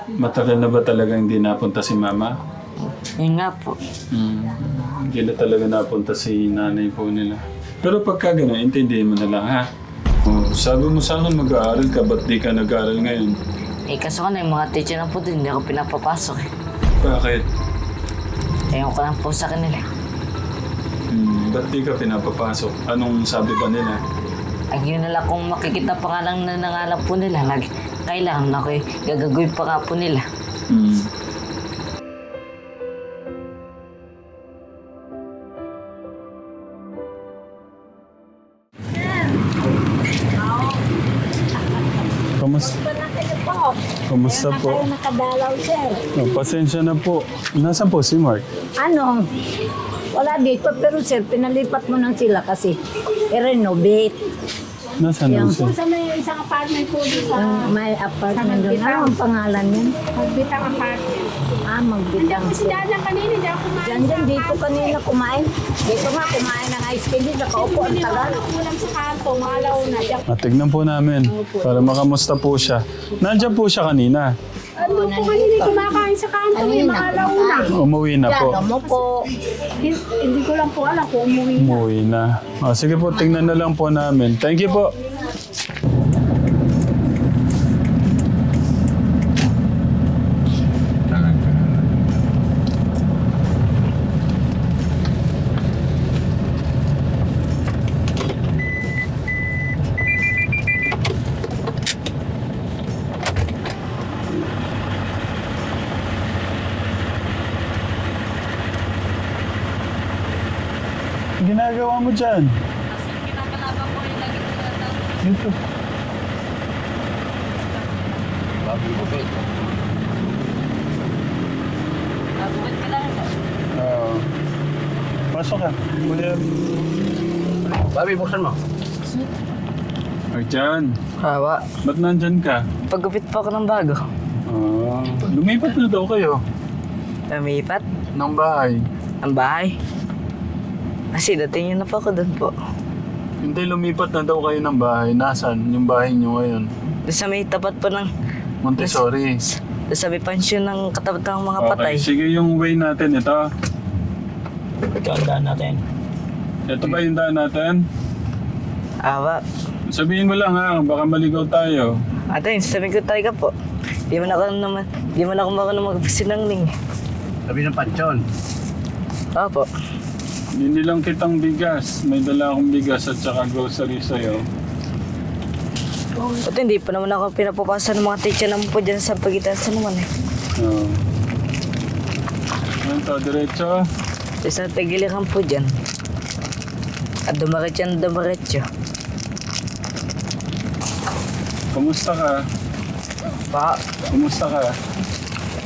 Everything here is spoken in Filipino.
matagal na ba talaga hindi napunta si mama? Yun nga po. Hmm. Hindi na talaga napunta si nanay po nila. Pero pagka gano'n, intindihin mo na lang ha. Oh, sabi mo sa akin mag-aaral ka, ba't di ka nag-aaral ngayon? Eh kaso ka na yung mga teacher na po din, hindi ako pinapapasok eh. Bakit? Ewan ko lang po sa kanila. Hmm, ba't di ka pinapapasok? Anong sabi ba nila? Ang yun na lang kung makikita pa nga lang na nangalan po nila, nag, kailangan na ko gagagoy pa nga po nila. Hmm. Kamusta? Kamusta po? Nakadalaw, sir. Oh, pasensya na po. Nasaan po si Mark? Ano? Wala dito, pero sir, pinalipat mo nang sila kasi i-renovate. Nasaan Yan. na siya? Sa may isang apartment po doon sa Yung may apartment doon. Ano ang pangalan niyan? Magbitang apartment. Ah, magbitang. Si Dada kanina, di ako kumain. Diyan din, dito kanina kumain. Dito kumain ng ice candy, nakaupo ang tagal. Kulang sa kanto, maalaw na. Diyan Ah, tignan po namin para makamusta po siya. Nandiyan po siya kanina. Ano po kanina kumakain sa kanto, may Kanina, maalaw na. Umuwi na po. Yan, mo po. Hindi, hindi ko lang po alam kung umuwi na. Umuwi na. Ah, sige po, tingnan na lang po namin. Thank you po. Ginagawa mo dyan? Dito. Oo. pasok ka. Kuya. Babi, buksan mo. Arjan, Hawa. ba't nandyan ka? Paggupit po ako ng bago. Ah, lumipat na daw kayo Lumipat ng bahay. ang bahay. Kasi dating yun na po ako doon po. Hindi, lumipat na daw kayo ng bahay. Nasaan yung bahay nyo ngayon? Doon sa may tapat po ng, Montessori. doon sa may pansyon ng katapat ng mga patay. Okay, sige yung way natin. Ito. Ito ang daan natin. Ito ba yung daan natin? Awa. Sabihin mo lang ha, baka maligaw tayo. Ate, sabi ko tayo ka po. Di man ako naman, di man ako marunong magpasinangling. Sabi ng pansyon. Opo. Hindi lang kitang bigas. May dala akong bigas at saka grocery sa'yo. Buti hindi pa naman ako pinapapasa ng mga teacher naman po dyan sa pagitan sa naman eh. Oo. Ano to, diretso? Sa pagilikan po dyan. At dumaretso ang dumaretso. Kumusta ka? Pa, Kumusta ka?